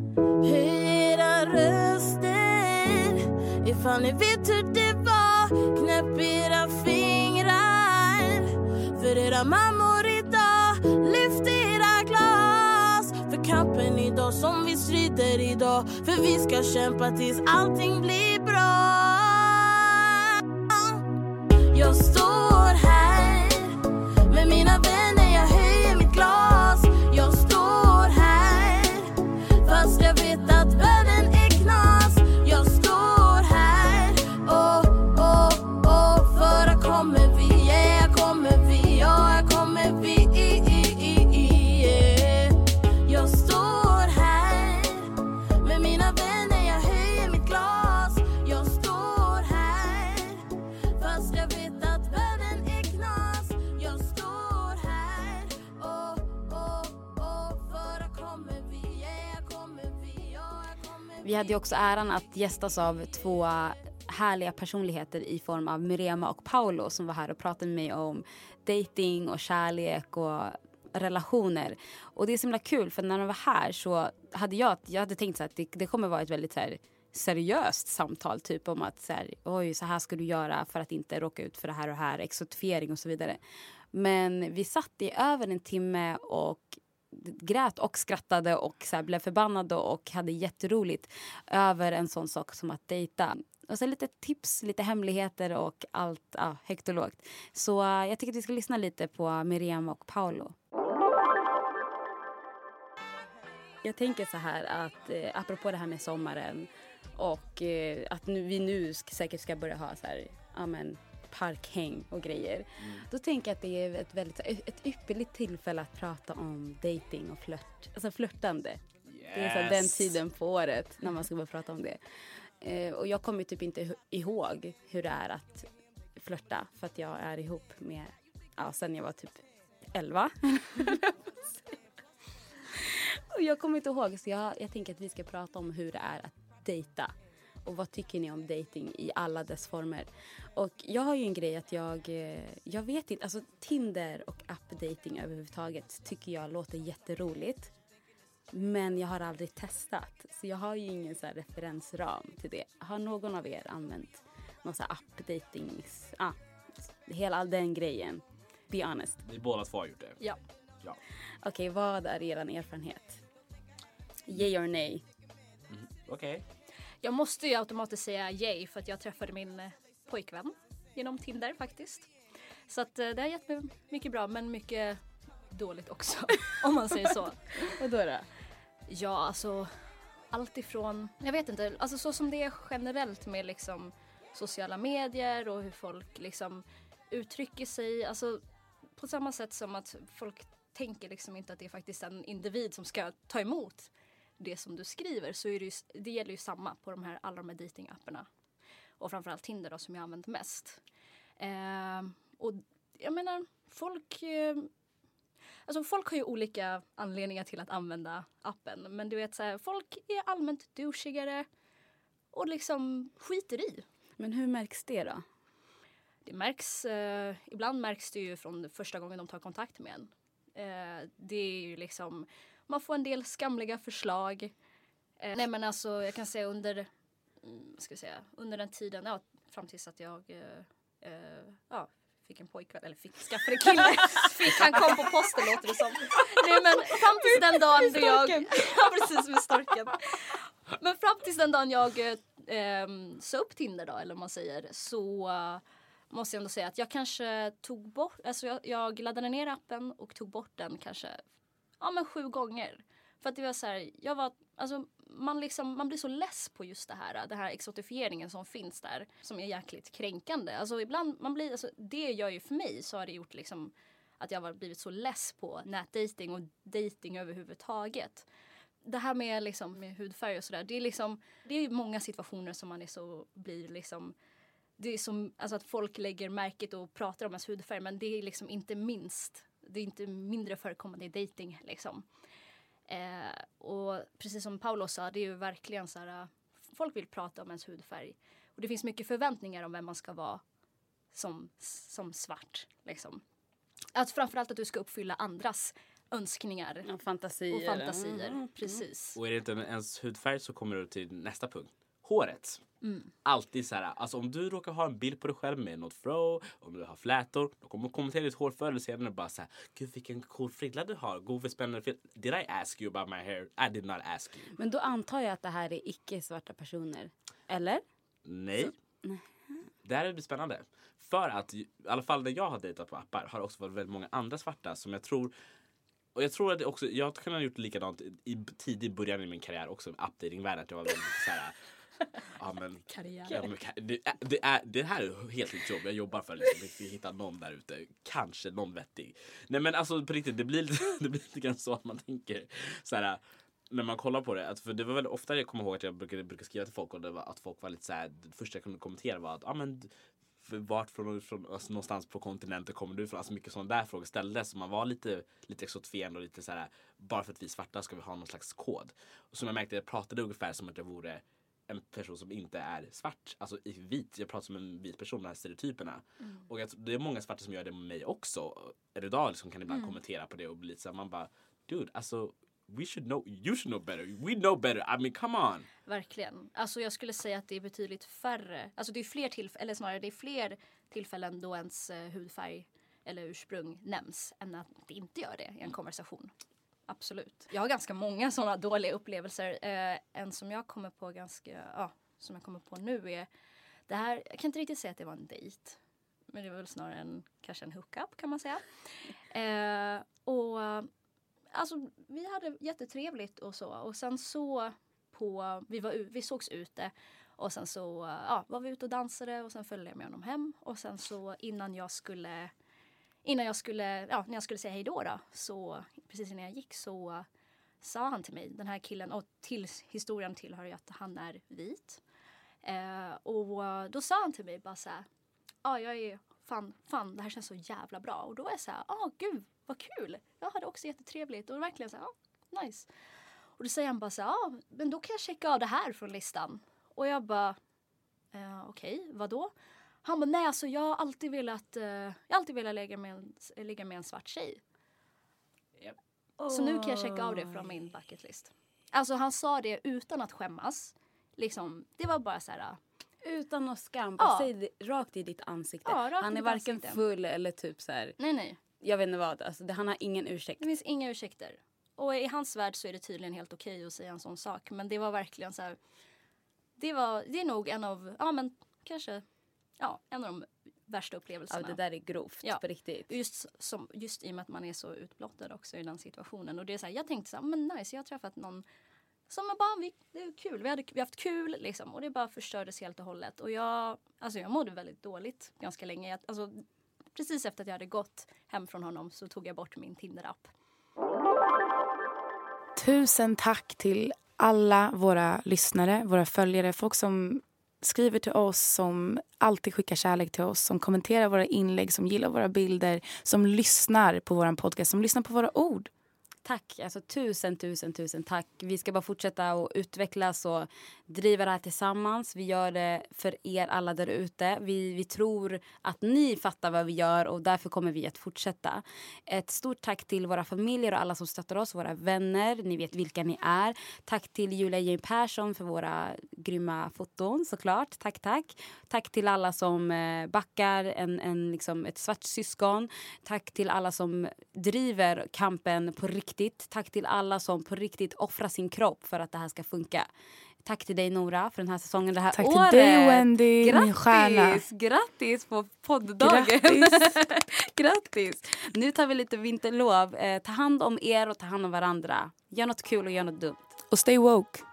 Höj era röster. Ifall ni vet hur det var Knäpp era fingrar. För era mammor idag Lyft era kampen idag som vi strider idag. För vi ska kämpa tills allting blir bra. Jag står här med mina vänner, hade ju också äran att gästas av två härliga personligheter i form av Mirema och Paolo som var här och pratade med mig om dating och kärlek och relationer. Och det är så himla kul för när de var här så hade jag, jag hade tänkt så att det, det kommer vara ett väldigt så här, seriöst samtal typ om att så här, oj så här ska du göra för att inte råka ut för det här och här, exotifiering och så vidare. Men vi satt i över en timme och grät och skrattade och så här, blev förbannad och hade jätteroligt över en sån sak som att dejta. Och sen lite tips, lite hemligheter och allt ja, högt och lågt. Så eh, jag tycker att vi ska lyssna lite på Miriam och Paolo. Jag tänker så här att eh, apropå det här med sommaren och eh, att nu, vi nu ska, säkert ska börja ha så här, amen, parkhäng och grejer. Då tänker jag att det är ett väldigt ett ypperligt tillfälle att prata om dating och flört, alltså flörtande. Det är så den Yes. tiden på året när man ska börja prata om det. Eh, och jag kommer typ inte ih- ihåg hur det är att flörta för att jag är ihop med, ja sen jag var typ 11. och jag kommer inte ihåg så jag, jag tänker att vi ska prata om hur det är att dejta. Och vad tycker ni om dating i alla dess former? Och jag har ju en grej att jag, eh, jag vet inte, alltså Tinder och appdating överhuvudtaget tycker jag låter jätteroligt. Men jag har aldrig testat, så jag har ju ingen så här referensram till det. Har någon av er använt någon så här appdatings, ah, hela den grejen? Be honest. Vi båda två har gjort det. Ja. Ja. Okej, vad är er erfarenhet? Yay or nay? Okej. Jag måste ju automatiskt säga yay för att jag träffade min eh, pojkvän genom Tinder faktiskt. Så att eh, det har gett mig mycket bra men mycket dåligt också om man säger så. Och då då? Ja, alltså allt ifrån, jag vet inte, alltså så som det är generellt med liksom sociala medier och hur folk liksom uttrycker sig, alltså på samma sätt som att folk tänker liksom inte att det är faktiskt en individ som ska ta emot det som du skriver så är det, ju, det gäller ju samma på de här, alla de här datingapparna. Och framförallt Tinder då som jag använt mest. Ehm, och jag menar, folk eh, Alltså folk har ju olika anledningar till att använda appen. Men du vet så här, folk är allmänt douchigare och liksom skiter i. Men hur märks det då? Det märks, eh, ibland märks det ju från första gången de tar kontakt med en. Eh, det är ju liksom, man får en del skamliga förslag. Eh, nej men alltså jag kan säga under, mm, ska jag säga, under den tiden, ja, fram tills att jag eh, eh, ja, fick en pojkvän, eller fick, skaffade kille. fick, han kom på posten låter det som. Nej men fram tills den dagen då jag, ja precis med storken. Men fram tills den dagen jag eh, ehm, sa upp Tinder då, eller vad man säger, så måste jag ändå säga att jag kanske tog bort, alltså jag, jag laddade ner appen och tog bort den kanske, ja men sju gånger. För att det var så här, jag var, alltså man liksom, man blir så less på just det här, den här exotifieringen som finns där, som är jäkligt kränkande. Alltså ibland, man blir, alltså det gör ju för mig så har det gjort liksom att jag har blivit så less på nätdating och dating överhuvudtaget. Det här med, liksom, med hudfärg och sådär, det är liksom, det är ju många situationer som man är så, blir liksom det är som alltså att folk lägger märket och pratar om ens hudfärg men det är liksom inte minst, det är inte mindre förekommande i dating liksom. Eh, och precis som Paolo sa, det är ju verkligen så här, folk vill prata om ens hudfärg. Och det finns mycket förväntningar om vem man ska vara som, som svart liksom. Att framförallt att du ska uppfylla andras önskningar. Och fantasier. Och fantasier, Mm, mm. precis. Och är det inte ens hudfärg så kommer du till nästa punkt. Håret. Mm. Alltid så här, alltså om du råkar ha en bild på dig själv med något fro, om du har flätor, då kommer de kommentera ditt hår förr eller senare och bara så här, gud vilken cool frilla du har, god för spännande frilla. Did I ask you about my hair? I did not ask you. Men då antar jag att det här är icke-svarta personer. Eller? Nej. Det här blir spännande. För att i alla fall när jag har dejtat på appar har det också varit väldigt många andra svarta som jag tror och jag tror att också, jag har kunnat gjort likadant i tidig början i min karriär också med appdatingvärlden. Att jag var väldigt så här, ja, men. Ja, men, det, det, är, det här är helt mitt jobb. Jag jobbar för liksom, att hitta någon där ute. Kanske någon vettig. Nej men alltså på riktigt, det blir lite, det blir lite grann så att man tänker så här när man kollar på det, att, för det var väl ofta jag kommer ihåg att jag brukade, brukade skriva till folk och det var att folk var lite så här, det första jag kunde kommentera var att ah, men, vart från, från alltså, någonstans på kontinenten kommer du ifrån? Alltså mycket sådana där frågor ställdes. Så man var lite, lite exotifierande och lite så här, bara för att vi är svarta ska vi ha någon slags kod. Och som jag märkte, jag pratade ungefär som att jag vore en person som inte är svart, alltså vit. Jag pratar som en vit person, de här stereotyperna. Mm. Och jag, det är många svarta som gör det med mig också. Idag liksom kan ibland Mm. kommentera på det och bli så här, man bara Dude, alltså we should know, you should know better. We know better. I mean come on. Verkligen. Alltså jag skulle säga att det är betydligt färre, alltså det är fler tillfällen, eller snarare det är fler tillfällen då ens eh, hudfärg eller ursprung nämns än att det inte gör det i en konversation absolut. Jag har ganska många sådana dåliga upplevelser. Eh, en som jag kommer på ganska, ja, som jag kommer på nu är det här, jag kan inte riktigt säga att det var en dejt. Men det var väl snarare en, kanske en hookup kan man säga. Eh, och alltså vi hade jättetrevligt och så. Och sen så på, vi, var, vi sågs ute och sen så ja, var vi ute och dansade och sen följde jag med honom hem. Och sen så innan jag skulle, innan jag skulle, ja, när jag skulle säga hej då, då så precis innan jag gick så sa han till mig, den här killen, och till historien tillhör ju att han är vit. Eh, och då sa han till mig bara så här, ja jag är fan, fan det här känns så jävla bra. Och då var jag så här, ah gud vad kul. Jag hade också jättetrevligt och verkligen så här, ah, nice. Och då säger han bara så här, ah, men då kan jag checka av det här från listan. Och jag bara, eh, okej, okay, vad då? Han bara, nej alltså jag har alltid velat, eh, jag har alltid velat ligga med en, ligga med en svart tjej. Så nu kan jag checka av det från min bucketlist. Alltså han sa det utan att skämmas. Liksom, det var bara så här. Utan någon skam. Ja. säg det rakt i ditt ansikte. Ja, han är varken ansikte. full eller typ så här. Nej, nej. Jag vet inte vad. Alltså, det, han har ingen ursäkt. Det finns inga ursäkter. Och i hans värld så är det tydligen helt okej att säga en sån sak. Men det var verkligen så här. Det, var, det är nog en av, ja men kanske, ja en av de värsta upplevelserna. Ja, det där är grovt Ja. på riktigt. Just, som, just i och med att man är så utblottad också i den situationen. Och det är så här, jag tänkte så här, men nice, jag har träffat någon som är bara, vi, det är kul, vi, hade, vi har haft kul liksom. Och det bara förstördes helt och hållet. Och jag, alltså jag mådde väldigt dåligt ganska länge. Jag, alltså, precis efter att jag hade gått hem från honom så tog jag bort min Tinder-app. Tusen tack till alla våra lyssnare, våra följare, folk som skriver till oss, som alltid skickar kärlek till oss, som kommenterar våra inlägg, som gillar våra bilder, som lyssnar på vår podcast, som lyssnar på våra ord. Tack. Alltså, tusen, tusen, tusen tack. Vi ska bara fortsätta att utvecklas och driva det här tillsammans. Vi gör det för er alla där ute. Vi, vi tror att ni fattar vad vi gör och därför kommer vi att fortsätta. Ett stort tack till våra familjer och alla som stöttar oss, våra vänner. Ni vet vilka ni är. Tack till Julia Jane Persson för våra grymma foton såklart. Tack, tack. Tack till alla som eh, backar en, en, liksom ett svart syskon. Tack till alla som driver kampen på riktigt. Tack till alla som på riktigt offrar sin kropp för att det här ska funka. Tack till dig Nora för den här säsongen, det här Tack till året. dig, Wendy, min Grattis! stjärna. Grattis på podddagen! Grattis. Grattis! Nu tar vi lite vinterlov. Eh, ta hand om er och ta hand om varandra. Gör något kul och gör något dumt. Och stay woke.